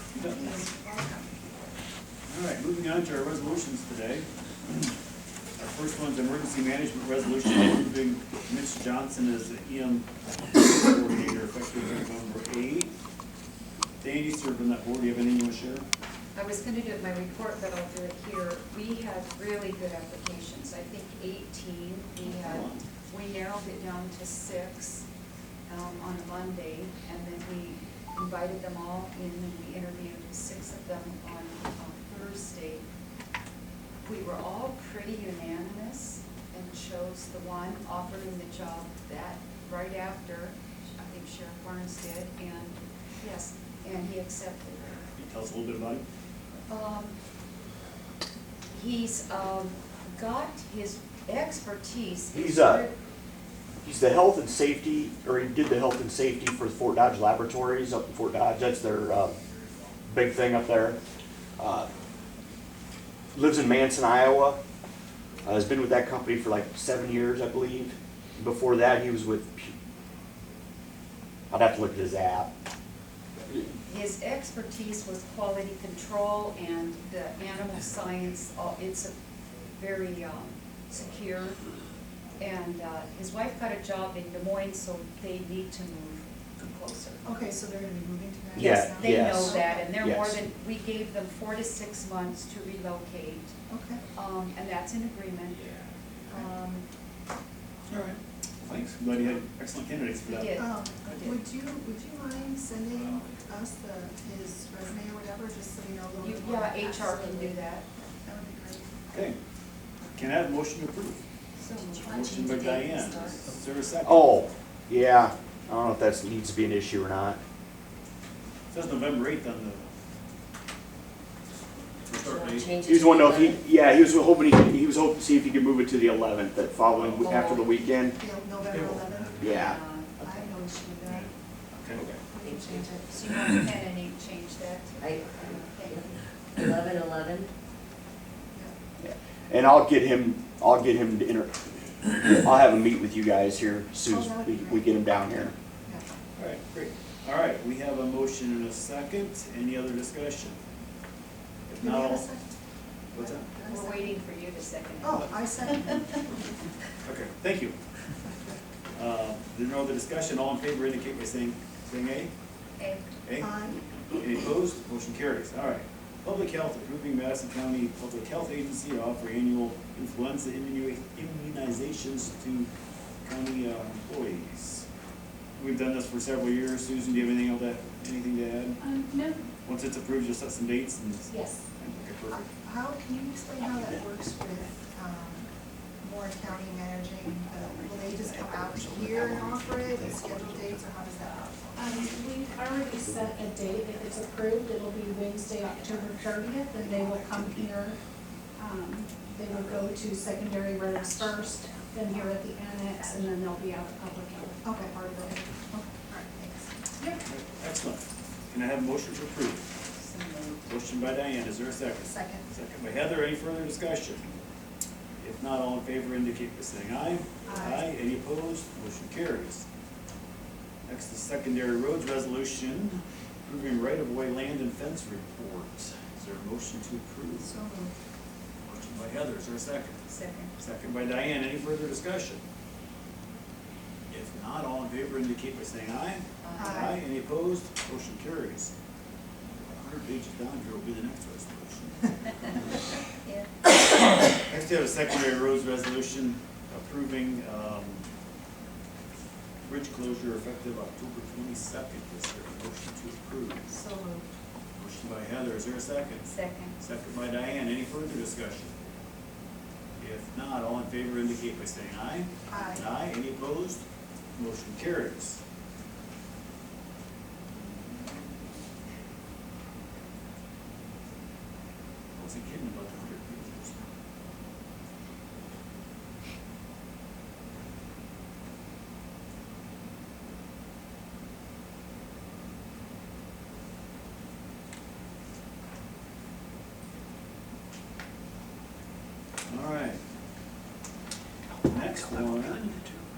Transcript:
All right, moving on to our resolutions today. Our first one's emergency management resolution, approving Mitch Johnson as the EM coordinator effective November eighth. Danny served on that board, do you have anything you want to share? I was gonna do it in my report, but I'll do it here. We had really good applications, I think eighteen. We had, we narrowed it down to six, um, on Monday, and then we invited them all in, and we interviewed six of them on, on Thursday. We were all pretty unanimous and chose the one, offered him the job that, right after, I think Sheriff Barnes did, and, yes, and he accepted it. Can you tell us a little bit about it? Um, He's um, got his expertise. He's, uh, He's the health and safety, or he did the health and safety for Fort Dodge Laboratories up in Fort Dodge. That's their uh, big thing up there. Uh, Lives in Manson, Iowa. Uh, Has been with that company for like seven years, I believe. Before that, he was with, P- I'd have to look at his app. His expertise was quality control and the animal science, all- it's a very um, secure. And uh, his wife got a job in Des Moines, so they need to move closer. Okay, so they're gonna be moving to that? Yeah, Yes, they know yes. that, and they're more Yes. than, we gave them four to six months to relocate, Okay, um, and that's in agreement. Um, all right. Thanks, I'm glad you had excellent candidates for We that. did. Um, Okay. would you, would you mind sending us the, his resume or whatever, just so we know a little You- bit more? Yeah, HR can do that. That would be great. Okay, can I have a motion to approve? So Motion by Diane, is there a second? Oh, yeah. I don't know if that needs to be an issue or not. It Says November eighth on the. Start date. He was wondering if he, yeah, he was hoping, he could- he was hoping to see if he could move it to the 11th, that following, w- after the weekend. You know, November eleventh? Yeah. uh, I have no issue with that. Okay. We can change it. So you want Ken and Nate change that? I, eleven, eleven, Yeah. And I'll get him, I'll get him to inter, I'll have him meet with you guys here as soon as we, we get him down here. Yeah. All right, great. All right, we have a motion and a second. Any other discussion? If Do we not, have a all- second? what's that? Did I We're second? waiting for you to second it. Oh, I second. Okay, thank you. Uh, There's no other discussion. All in favor indicate by saying, saying aye. Okay. Aye. Aye. Any opposed? Motion carries. All right. Public Health approving Madison County Public Health Agency to offer annual influenza immunu- immunizations to county uh, employees. We've done this for several years. Susan, do you have anything else that, anything to add? Um, no, Once it's approved, just set some dates and. yes. Okay, Uh, perfect. How, can you explain how that works with, um, Warren County managing, the- will they just come out here and offer it, and schedule dates, or how does that work? Um, we've already set a date, if it's approved, it'll be Wednesday, October thirtieth, and they will come here. Um, they will go to secondary roads first, then here at the annex, and then they'll be out at public health. Okay, part of it. Okay, all right, thanks. Excellent. Can I have a motion to approve? So moved. Motion by Diane, is there a second? Second. Second by Heather, any further discussion? If not, all in favor indicate by saying aye. Aye. Any opposed? Motion carries. Next is secondary roads resolution, approving right-of-way land and fence report. Is there a motion to approve? So moved. Motion by Heather, is there a second? Second. Second by Diane, any further discussion? If not, all in favor indicate by saying aye. Aye. Any opposed? Motion carries. A hundred pages down here will be the next resolution. Yeah. Next, we have a secondary roads resolution approving, um, bridge closure effective October twenty-second. Is there a motion to approve? So moved. Motion by Heather, is there a second? Second. Second by Diane, any further discussion? If not, all in favor indicate by saying aye. Aye. Aye, any opposed? Motion carries. I wasn't kidding about the hundred pages. All right. Next one